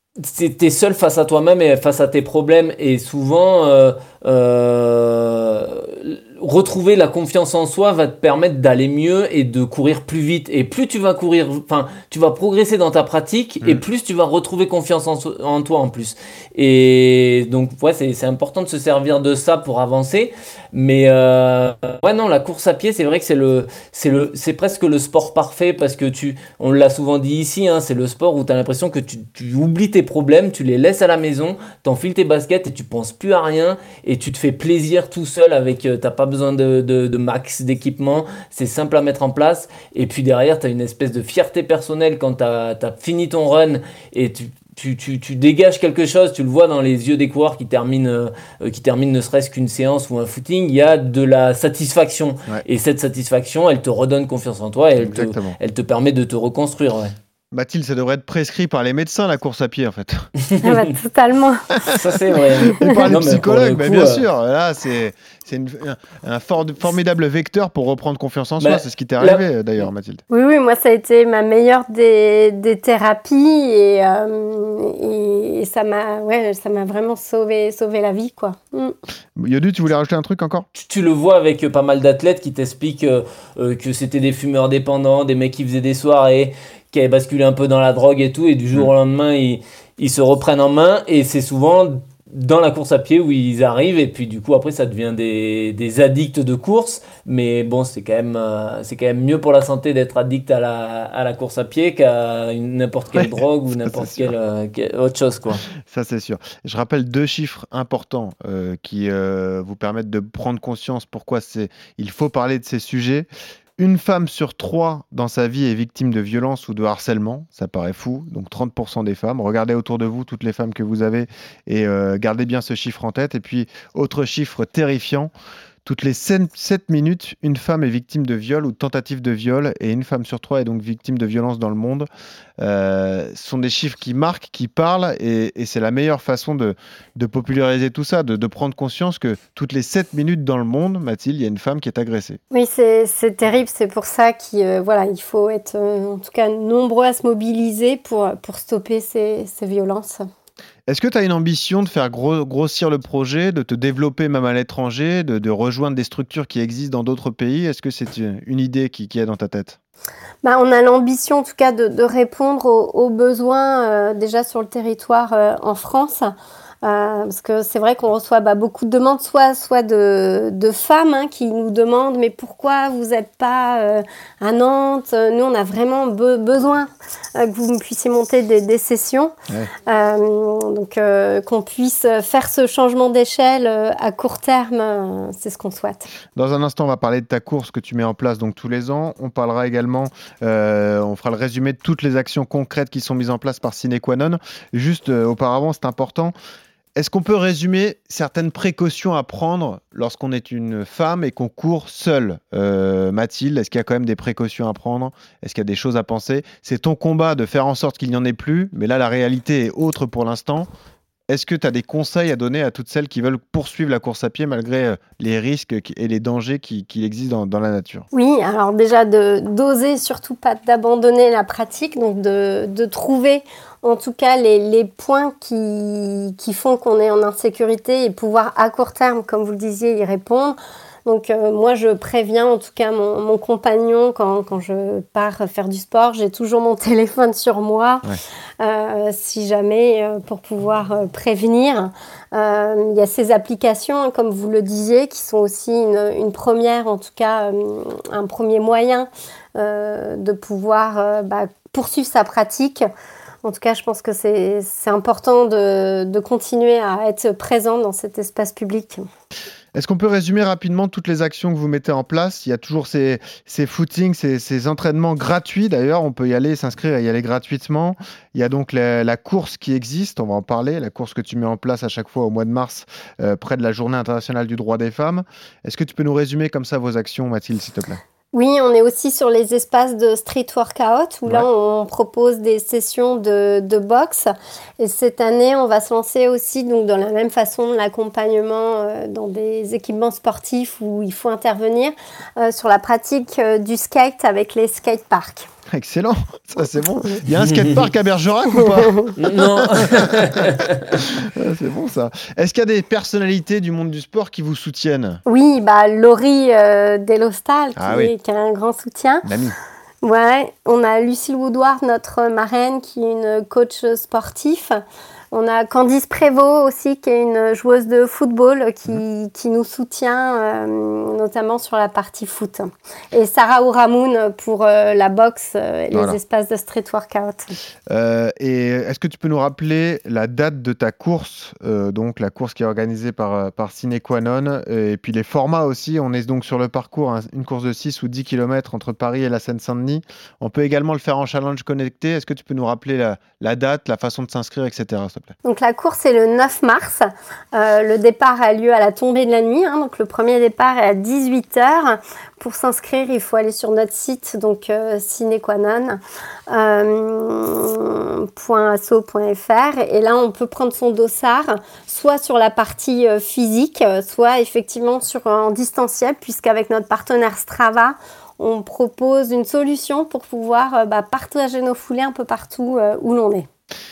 T'es seul face à toi-même et face à tes problèmes. Et souvent, euh, euh, retrouver la confiance en soi va te permettre d'aller mieux et de courir plus vite. Et plus tu vas courir, enfin, tu vas progresser dans ta pratique et Mm. plus tu vas retrouver confiance en, so- en toi en plus. Et donc, ouais, c'est c'est important de se servir de ça pour avancer. Mais euh, ouais, non, la course à pied, c'est vrai que c'est le, c'est le, c'est presque le sport parfait parce que tu, on l'a souvent dit ici, hein, c'est le sport où tu as l'impression que tu, tu oublies tes problèmes, tu les laisses à la maison, t'enfiles tes baskets et tu penses plus à rien et tu te fais plaisir tout seul avec, euh, t'as pas besoin de, de, de max d'équipement, c'est simple à mettre en place. Et puis derrière, tu as une espèce de fierté personnelle quand tu as, fini ton run et tu, tu, tu, tu dégages quelque chose, tu le vois dans les yeux des coureurs qui terminent, euh, qui terminent ne serait-ce qu'une séance ou un footing, il y a de la satisfaction. Ouais. Et cette satisfaction, elle te redonne confiance en toi et elle te, elle te permet de te reconstruire. Ouais. Mathilde, ça devrait être prescrit par les médecins, la course à pied, en fait. Ah bah, totalement. Ça, c'est vrai. Et par les Non, mais pour psychologues, le mais bien euh, sûr. Là, c'est c'est une- un, un for- formidable vecteur pour reprendre confiance en soi. Bah, c'est ce qui t'est arrivé, d'ailleurs, Mathilde. Oui, oui, moi, ça a été ma meilleure des, des thérapies et, euh, et, ça m'a ouais, ça m'a vraiment sauvé, sauvé la vie, quoi. Mm. Yodu, tu voulais rajouter un truc encore? Tu, tu le vois avec euh, pas mal d'athlètes qui t'expliquent euh, que c'était des fumeurs dépendants, des mecs qui faisaient des soirées, qui avaient basculé un peu dans la drogue et tout, et du jour au lendemain, ils, ils se reprennent en main, et c'est souvent dans la course à pied où ils arrivent, et puis du coup, après, ça devient des, des addicts de course, mais bon, c'est quand, même, euh, c'est quand même mieux pour la santé d'être addict à la, à la course à pied qu'à n'importe quelle Ouais, drogue ou n'importe quelle, euh, autre chose, quoi. Ça, c'est sûr. Je rappelle deux chiffres importants euh, qui vous permettent de prendre conscience pourquoi c'est, il faut parler de ces sujets. Une femme sur trois dans sa vie est victime de violence ou de harcèlement. Ça paraît fou. Donc 30% des femmes. Regardez autour de vous toutes les femmes que vous avez et euh, gardez bien ce chiffre en tête. Et puis, autre chiffre terrifiant. Toutes les 7 minutes, une femme est victime de viol ou tentative de viol et une femme sur trois est donc victime de violence dans le monde. Euh, ce sont des chiffres qui marquent, qui parlent, et, c'est la meilleure façon de, populariser tout ça, de, prendre conscience que toutes les 7 minutes dans le monde, Mathilde, il y a une femme qui est agressée. Oui, c'est terrible. C'est pour ça qu'il euh, voilà, il faut être euh, en tout cas nombreux à se mobiliser pour, stopper ces violences. Est-ce que tu as une ambition de faire grossir le projet, de te développer même à l'étranger, de, rejoindre des structures qui existent dans d'autres pays? Est-ce que c'est une idée qui, est dans ta tête? Bah, on a l'ambition en tout cas de, répondre aux, besoins euh, déjà sur le territoire euh, en France. Euh, parce que c'est vrai qu'on reçoit bah, beaucoup de demandes, soit, soit de, de femmes hein, qui nous demandent mais pourquoi vous n'êtes pas euh, à Nantes? Nous, on a vraiment besoin euh, que vous puissiez monter des, des sessions, donc qu'on puisse faire ce changement d'échelle à court terme, c'est ce qu'on souhaite. Dans un instant, on va parler de ta course que tu mets en place donc tous les ans. On parlera également, on fera le résumé de toutes les actions concrètes qui sont mises en place par Cinequanon. Juste auparavant, c'est important. Est-ce qu'on peut résumer certaines précautions à prendre lorsqu'on est une femme et qu'on court seule euh, Mathilde, est-ce qu'il y a quand même des précautions à prendre? Est-ce qu'il y a des choses à penser? C'est ton combat de faire en sorte qu'il n'y en ait plus, mais là la réalité est autre pour l'instant. Est-ce que tu as des conseils à donner à toutes celles qui veulent poursuivre la course à pied malgré euh, les risques et les dangers qui, existent dans, la nature? Oui, alors déjà d'oser surtout pas d'abandonner la pratique, donc de, de, trouver en tout cas les, les points qui, qui font qu'on est en insécurité et pouvoir à court terme, comme vous le disiez, y répondre. Donc euh, moi, je préviens en tout cas mon, compagnon quand, quand, je pars faire du sport. J'ai toujours mon téléphone sur moi, euh, si jamais, euh, pour pouvoir prévenir. Il y a ces applications, hein, comme vous le disiez, qui sont aussi une, une première, en tout cas un premier moyen de pouvoir bah, poursuivre sa pratique. En tout cas, je pense que c'est important de, continuer à être présent dans cet espace public. Est-ce qu'on peut résumer rapidement toutes les actions que vous mettez en place? Il y a toujours ces, ces footings, ces, entraînements gratuits. D'ailleurs, on peut y aller, s'inscrire et y aller gratuitement. Il y a donc la, course qui existe, on va en parler, la course que tu mets en place à chaque fois au mois de mars, euh, près de la Journée internationale du droit des femmes. Est-ce que tu peux nous résumer comme ça vos actions, Mathilde, s'il te plaît? Oui, on est aussi sur les espaces de street workout où là on propose des sessions de, de boxe. Et cette année, on va se lancer aussi donc dans la même façon l'accompagnement euh, dans des équipements sportifs où il faut intervenir euh, sur la pratique euh, du skate avec les skateparks. Excellent, ça c'est bon. Il y a un skatepark à Bergerac ou pas Non. c'est bon ça. Est-ce qu'il y a des personnalités du monde du sport qui vous soutiennent Oui, bah Laurie euh, Delostal ah qui, est, qui, a un grand soutien. Ouais, on a Lucille Woodward, notre marraine, qui est une coach sportif. On a Candice Prévost aussi, qui est une joueuse de football qui, mhm. qui nous soutient euh, notamment sur la partie foot. Et Sarah Ouramoun pour euh, la boxe euh, et les espaces de street workout. et est-ce que tu peux nous rappeler la date de ta course, donc la course qui est organisée par, par Cinequanon, et puis les formats aussi. On est donc sur le parcours, hein, une course de 6 ou 10 km entre Paris et la Seine-Saint-Denis. On peut également le faire en challenge connecté. Est-ce que tu peux nous rappeler la, la date, la façon de s'inscrire, etc. Donc la course est le 9 mars. Euh, le départ a lieu à la tombée de la nuit. Hein. donc le premier départ est à 18h. Pour s'inscrire, il faut aller sur notre site, donc euh. Euh, et là, on peut prendre son dossard, soit sur la partie euh, physique, soit effectivement sur, en distanciel, puisqu'avec notre partenaire Strava, on propose une solution pour pouvoir bah, partager nos foulées un peu partout où l'on est.